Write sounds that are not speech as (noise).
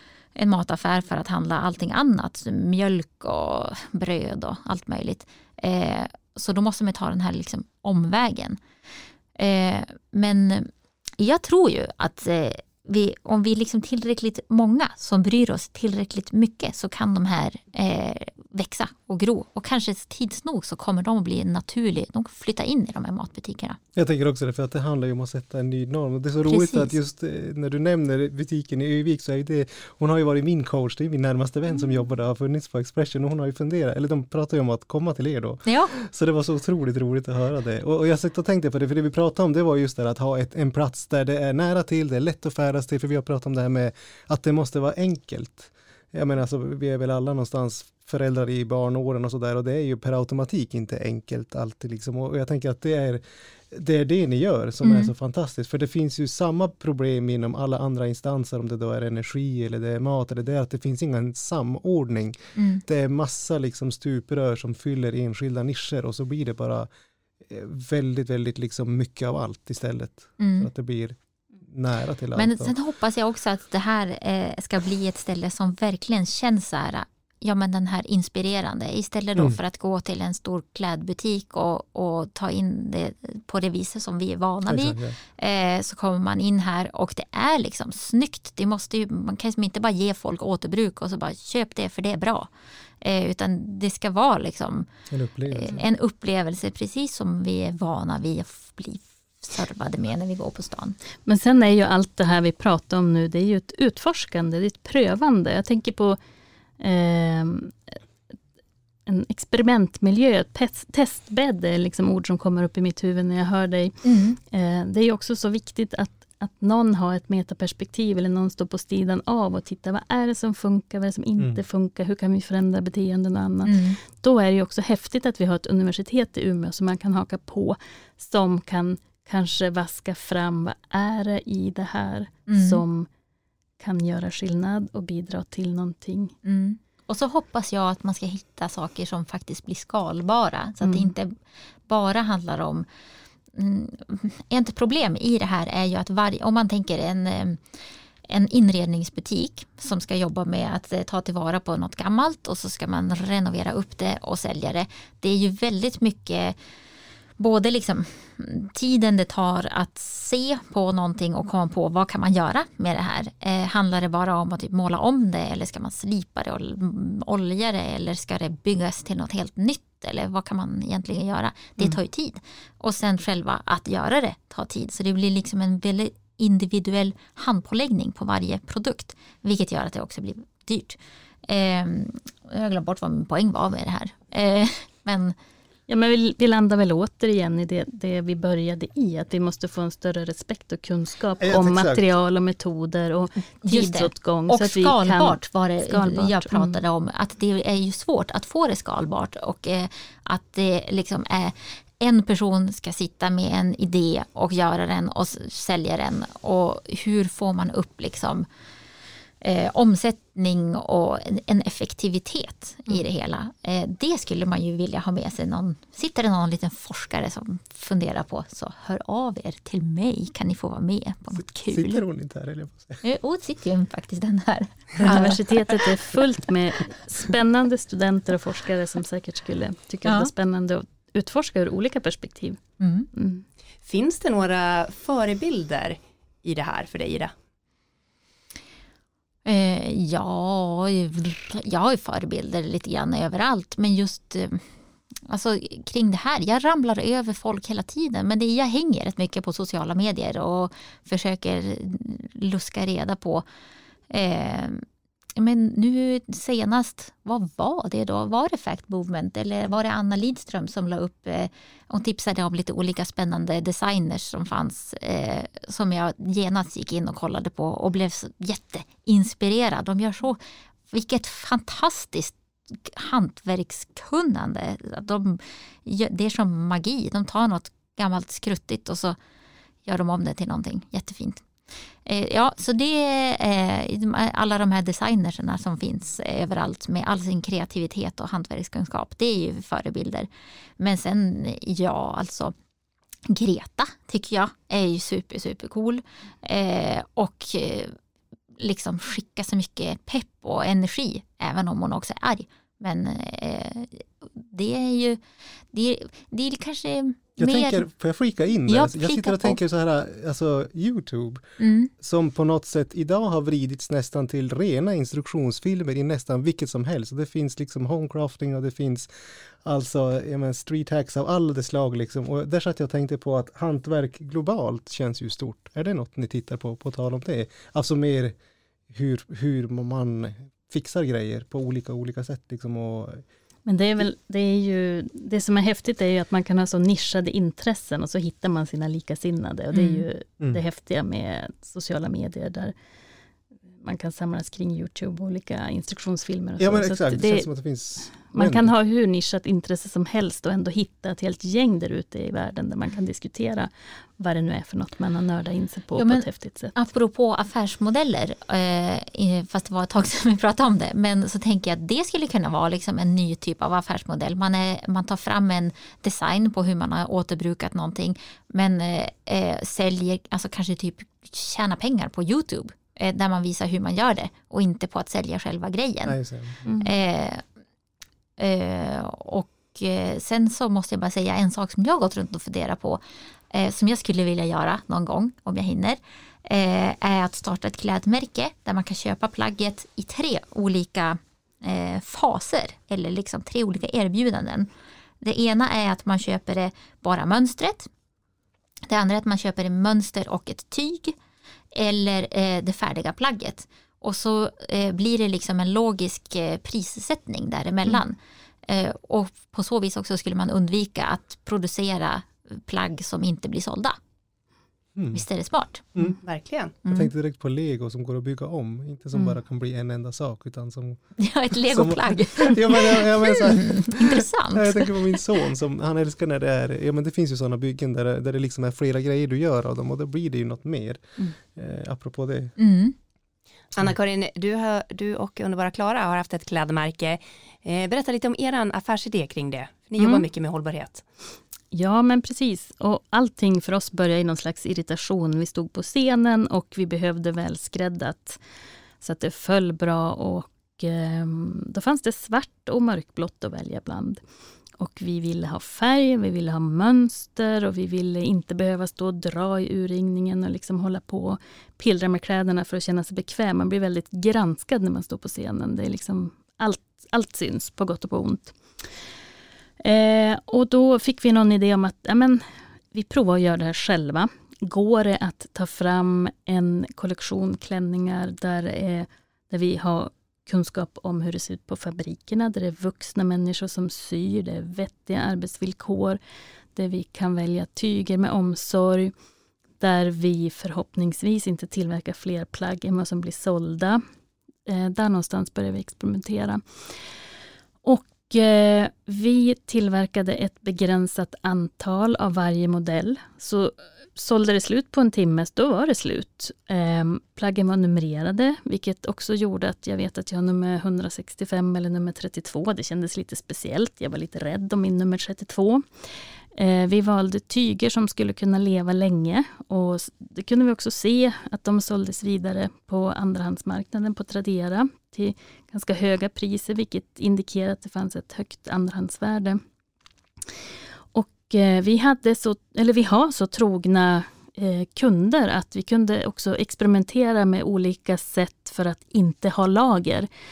en mataffär för att handla allting annat, mjölk och bröd och allt möjligt. Eh, så då måste man ta den här liksom omvägen. Men jag tror ju att eh, vi, om vi är liksom tillräckligt många som bryr oss tillräckligt mycket så kan de här eh, växa och gro. Och kanske tids nog så kommer de att bli naturligt, de flytta in i de här matbutikerna. Jag tänker också det, för att det handlar ju om att sätta en ny norm. Och det är så Precis. roligt att just eh, när du nämner butiken i Övik så är det, hon har ju varit min coach, det är min närmaste vän som mm. jobbar där, har funnits på Expression och hon har ju funderat, eller de pratar ju om att komma till er då. Ja. Så det var så otroligt roligt att höra det. Och, och jag satt och tänkte på det, för det vi pratade om det var just det att ha ett, en plats där det är nära till, det är lätt att färdas till, för vi har pratat om det här med att det måste vara enkelt. Jag menar, alltså, vi är väl alla någonstans föräldrar i barnåren och sådär och det är ju per automatik inte enkelt alltid liksom och jag tänker att det är det är det ni gör som mm. är så fantastiskt för det finns ju samma problem inom alla andra instanser om det då är energi eller det är mat eller det är att det finns ingen samordning. Mm. Det är massa liksom stuprör som fyller enskilda nischer och så blir det bara eh, väldigt, väldigt liksom mycket av allt istället. Mm. Så att det blir nära till Men allt. Sen hoppas jag också att det här eh, ska bli ett ställe som verkligen känns så här ja, men den här inspirerande istället då mm. för att gå till en stor klädbutik och, och ta in det på det viset som vi är vana vid. Eh, så kommer man in här och det är liksom snyggt. Det måste ju, man kan inte bara ge folk återbruk och så bara köp det för det är bra. Eh, utan det ska vara liksom en upplevelse. Eh, en upplevelse precis som vi är vana vid att bli servade med när vi går på stan. Men sen är ju allt det här vi pratar om nu, det är ju ett utforskande, det är ett prövande. Jag tänker på eh, en experimentmiljö, test, testbädd är liksom ord som kommer upp i mitt huvud när jag hör dig. Mm. Eh, det är också så viktigt att, att någon har ett metaperspektiv eller någon står på sidan av och tittar, vad är det som funkar, vad är det som inte mm. funkar, hur kan vi förändra beteenden och annat. Mm. Då är det också häftigt att vi har ett universitet i Umeå som man kan haka på, som kan kanske vaska fram, vad är det i det här mm. som kan göra skillnad och bidra till någonting. Mm. Och så hoppas jag att man ska hitta saker som faktiskt blir skalbara. Så att det mm. inte bara handlar om mm, ett problem i det här är ju att varje, om man tänker en, en inredningsbutik som ska jobba med att eh, ta tillvara på något gammalt och så ska man renovera upp det och sälja det. Det är ju väldigt mycket både liksom tiden det tar att se på någonting och komma på vad kan man göra med det här. Eh, handlar det bara om att typ måla om det eller ska man slipa det och olja det eller ska det byggas till något helt nytt eller vad kan man egentligen göra? Det mm. tar ju tid. Och sen själva att göra det tar tid så det blir liksom en väldigt individuell handpåläggning på varje produkt vilket gör att det också blir dyrt. Eh, jag har glömt bort vad min poäng var med det här. Eh, (laughs) men Ja, men vi, vi landar väl återigen i det, det vi började i, att vi måste få en större respekt och kunskap ja, om exakt. material och metoder och tidsåtgång. Och så skalbart var det skalbart. jag mm. pratade om, att det är ju svårt att få det skalbart och eh, att det liksom är en person ska sitta med en idé och göra den och sälja den och hur får man upp liksom eh, omsättning och en effektivitet mm. i det hela. Eh, det skulle man ju vilja ha med sig. Någon, sitter det någon liten forskare som funderar på så hör av er till mig kan ni få vara med på något kul. Sitter hon inte här? Eller jo, oh, sitter ju faktiskt den här. Universitetet är fullt med spännande studenter och forskare som säkert skulle tycka ja. att det är spännande att utforska ur olika perspektiv. Mm. Mm. Finns det några förebilder i det här för dig Ida? Eh, ja, jag har ju förebilder lite grann överallt men just eh, alltså, kring det här, jag ramlar över folk hela tiden men det, jag hänger rätt mycket på sociala medier och försöker luska reda på eh, men nu senast, vad var det då? Var det Fact Movement eller var det Anna Lidström som la upp eh, och tipsade om lite olika spännande designers som fanns eh, som jag genast gick in och kollade på och blev jätteinspirerad. De gör så, vilket fantastiskt hantverkskunnande. De, det är som magi. De tar något gammalt skruttigt och så gör de om det till någonting jättefint. Eh, ja, så det är eh, eh, alla de här designerserna som finns överallt med all sin kreativitet och hantverkskunskap. Det är ju förebilder. Men sen, ja, alltså Greta tycker jag är ju super, super cool. Och liksom skicka så mycket pepp och energi, även om hon också är arg. Men eh, det är ju, det, det är kanske jag mer... tänker, får jag flika in? Ja, jag sitter och på. tänker så här, alltså Youtube, Mm. som på något sätt idag har vridits nästan till rena instruktionsfilmer i nästan vilket som helst. Det finns liksom homecrafting och det finns alltså jag menar, street hacks av alla de slag liksom. Och där satt jag och tänkte på att hantverk globalt känns ju stort. Är det något ni tittar på, på tal om det? Alltså mer hur, hur man fixar grejer på olika, olika sätt liksom. Och, Men det är väl, det är ju, det som är häftigt är ju att man kan ha så nischade intressen och så hittar man sina likasinnade och det är Mm. ju mm. det häftiga med sociala medier där man kan samlas kring Youtube och olika instruktionsfilmer. Och ja så. men Så exakt, att det, det, känns som att det finns man kan ha hur nischat intresse som helst och ändå hitta ett helt gäng där ute i världen där man kan diskutera vad det nu är för något man har nördat in sig på Ja, på ett häftigt sätt. Apropå affärsmodeller, eh, fast det var ett tag sedan vi pratade om det, men så tänker jag att det skulle kunna vara liksom en ny typ av affärsmodell. Man, är, man tar fram en design på hur man har återbrukat någonting, men eh, eh, säljer, alltså kanske typ tjäna pengar på Youtube, eh, där man visar hur man gör det och inte på att sälja själva grejen. Nej, så- Mm. Eh, eh, och eh, sen så måste jag bara säga en sak som jag har gått runt och funderat på, eh, som jag skulle vilja göra någon gång om jag hinner, eh, är att starta ett klädmärke där man kan köpa plagget i tre olika eh, faser eller liksom tre olika erbjudanden. Det ena är att man köper det bara mönstret. Det andra är att man köper det mönster och ett tyg eller eh, det färdiga plagget. Och så eh, blir det liksom en logisk eh, prissättning däremellan. Eh, och på så vis också skulle man undvika att producera plagg som inte blir sålda. Mm. Visst är det smart? Verkligen. Jag Mm. tänkte direkt på lego som går att bygga om, inte som Mm. bara kan bli en enda sak utan som... (laughs) Ja, ett legoplagg. (laughs) ja, men, ja, ja, men, så här, (laughs) Intressant. jag tänker på min son som, han älskar när det är, ja men det finns ju sådana byggen där, det- där det liksom är flera grejer du gör av dem och då blir det ju något mer. Mm. Eh, apropå det. Mm. Anna-Karin, du, har, du och underbara Klara har haft ett klädmärke. Eh, berätta lite om er affärsidé kring det. Ni Mm. jobbar mycket med hållbarhet. Ja, men precis. Och allting för oss började i någon slags irritation. Vi stod på scenen och vi behövde välskräddat så att det föll bra. Och eh, då fanns det svart och mörkblått att välja bland. Och vi ville ha färg, vi ville ha mönster och vi ville inte behöva stå och dra i urringningen och liksom hålla på och pillra med kläderna för att känna sig bekväm. Man blir väldigt granskad när man står på scenen. Det är liksom allt, allt syns, på gott och på ont. Eh, och då fick vi någon idé om att amen, vi provar att göra det här själva. Går det att ta fram en kollektion klänningar där, eh, där vi har kunskap om hur det ser ut på fabrikerna, där det är vuxna människor som syr, det är vettiga arbetsvillkor, där vi kan välja tyger med omsorg, där vi förhoppningsvis inte tillverkar fler plagg än vad som blir sålda. Eh, där någonstans börjar vi experimentera. Och Eh, vi tillverkade ett begränsat antal av varje modell. Så eh, sålde det slut på en timme, då var det slut. Ehm, plaggen var numrerade, vilket också gjorde att jag vet att jag har nummer 165 eller nummer 32. Det kändes lite speciellt. Jag var lite rädd om min nummer 32. Eh, vi valde tyger som skulle kunna leva länge och det kunde vi också se att de såldes vidare på andrahandsmarknaden på Tradera till ganska höga priser, vilket indikerar att det fanns ett högt andrahandsvärde. Och eh, vi, hade så, eller vi har så trogna eh, kunder att vi kunde också experimentera med olika sätt för att inte ha lager.